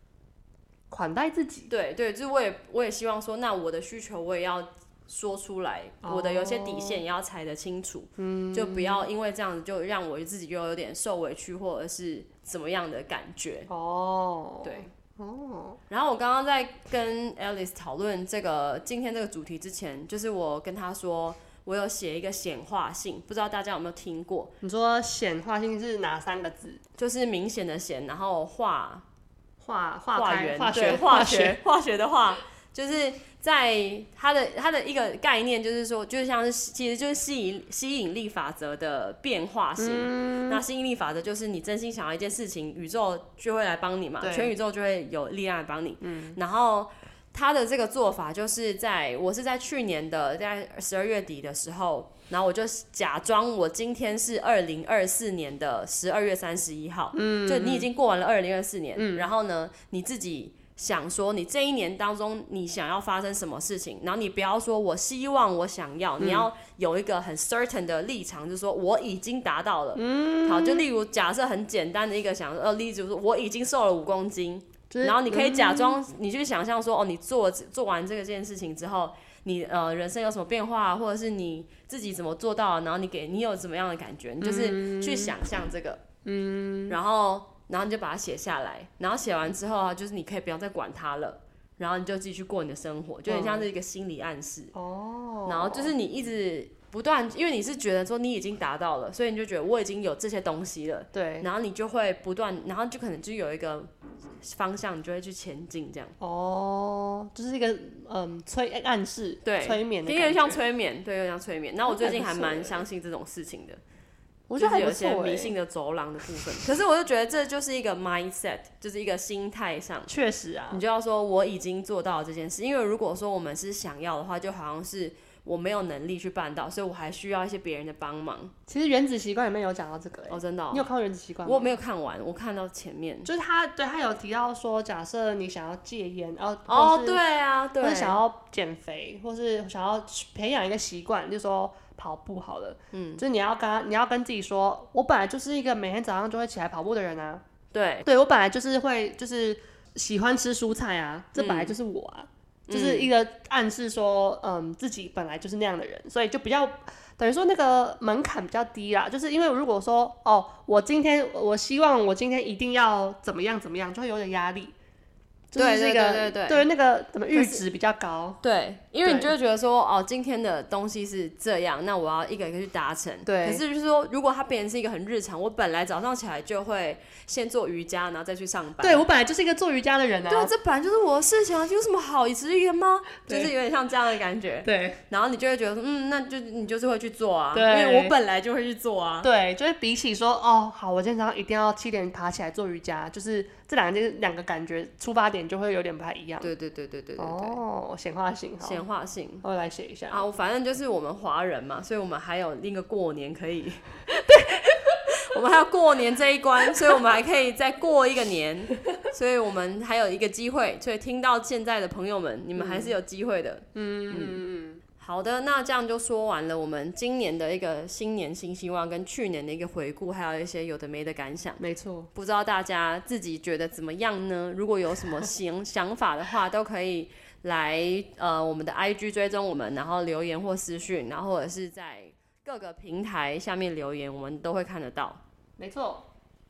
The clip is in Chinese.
款待自己。对对，就是我也我也希望说，那我的需求我也要说出来，哦我的有些底线也要踩得清楚，嗯，就不要因为这样子就让我自己又有点受委屈或者是怎么样的感觉。哦，对，哦，然后我刚刚在跟 Alice 讨论这个今天这个主题之前，就是我跟她说，我有写一个显化信，不知道大家有没有听过？你说显化性是哪三个字？就是明显的显，然后化化化化开缘化对学化学化学的化，就是在它的它的一个概念，就是说，就像是其实就是吸引吸引力法则的变化型。那吸引力法则就是你真心想要一件事情，宇宙就会来帮你嘛，对全宇宙就会有力量来帮你。嗯，然后。他的这个做法就是在我是在去年的在十二月底的时候，然后我就假装我今天是二零二四年的十二月三十一号，嗯，就你已经过完了二零二四年，然后呢，你自己想说你这一年当中你想要发生什么事情，然后你不要说我希望我想要，你要有一个很 certain 的立场，就是说我已经达到了，嗯，好，就例如假设很简单的一个想，呃，例如说我已经瘦了五公斤，就是嗯然后你可以假装，你去想象说，哦，你做做完这个件事情之后，你呃人生有什么变化，或者是你自己怎么做到，然后你给你有怎么样的感觉，你就是去想象这个，嗯，然后然后你就把它写下来，然后写完之后啊，就是你可以不要再管它了，然后你就继续过你的生活，就很像是一个心理暗示，哦，然后就是你一直不断，因为你是觉得说你已经达到了，所以你就觉得我已经有这些东西了，对，然后你就会不断，然后就可能就有一个方向，你就会去前进这样。哦，就是一个嗯催暗示，对催眠有的，点像，催眠，对，有点像催眠。然后我最近还还不错蛮欸相信这种事情的， 我觉得还不就是有一些错、迷欸，信的走廊的部分。可是我就觉得这就是一个 mindset，就是一个心态上，确实啊你，就要说我已经做到了这件事。因为如果说我们是想要的话，就好像是我没有能力去办到，所以我还需要一些别人的帮忙。其实《原子习惯》里面有讲到这个、欸，哦，真的哦、你有看过《原子习惯》吗？我没有看完，我看到前面。就是他对他有提到说，假设你想要戒烟，然后或哦，是对啊，对或，者想要减肥，或是想要培养一个习惯，就说跑步好了。嗯，就是你要跟他你要跟自己说，我本来就是一个每天早上就会起来跑步的人啊。对，对我本来就是会就是喜欢吃蔬菜啊，这本来就是我啊，嗯就是一个暗示说，嗯，自己本来就是那样的人，所以就比较等于说那个门槛比较低啦。就是因为如果说哦，我今天我希望我今天一定要怎么样怎么样，就会有点压力。就是对是一对个对对对那个怎么阈可是值比较高，对，因为你对就会觉得说，哦，今天的东西是这样，那我要一个一个去达成。对可是就是说，如果它变成是一个很日常，我本来早上起来就会先做瑜伽，然后再去上班。对我本来就是一个做瑜伽的人啊，对啊，这本来就是我的事情啊，有什么好以至于的吗？就对是有点像这样的感觉。对然后你就会觉得说，嗯，那就你就是会去做啊，因对为我本来就会去做啊。对，就是比起说哦，好，我今天早上一定要七点爬起来做瑜伽，就是这两件两个感觉出发点就会有点不太一样。对对对对对对对，哦，显化型好，显化性。我来写一下。啊，我反正就是我们华人嘛，所以我们还有另一个过年 可以，对，我们还有过年这一关，所以我们还可以再过一个年，所以我们还有一个机会，所以听到现在的朋友们，你们还是有机会的。嗯，好的，那这样就说完了我们今年的一个新年新希望，跟去年的一个回顾，还有一些有的没的感想。没错，不知道大家自己觉得怎么样呢？如果有什么想想法的话，都可以来呃我们的 IG 追踪我们，然后留言或私讯，然后或者是在各个平台下面留言，我们都会看得到。没错。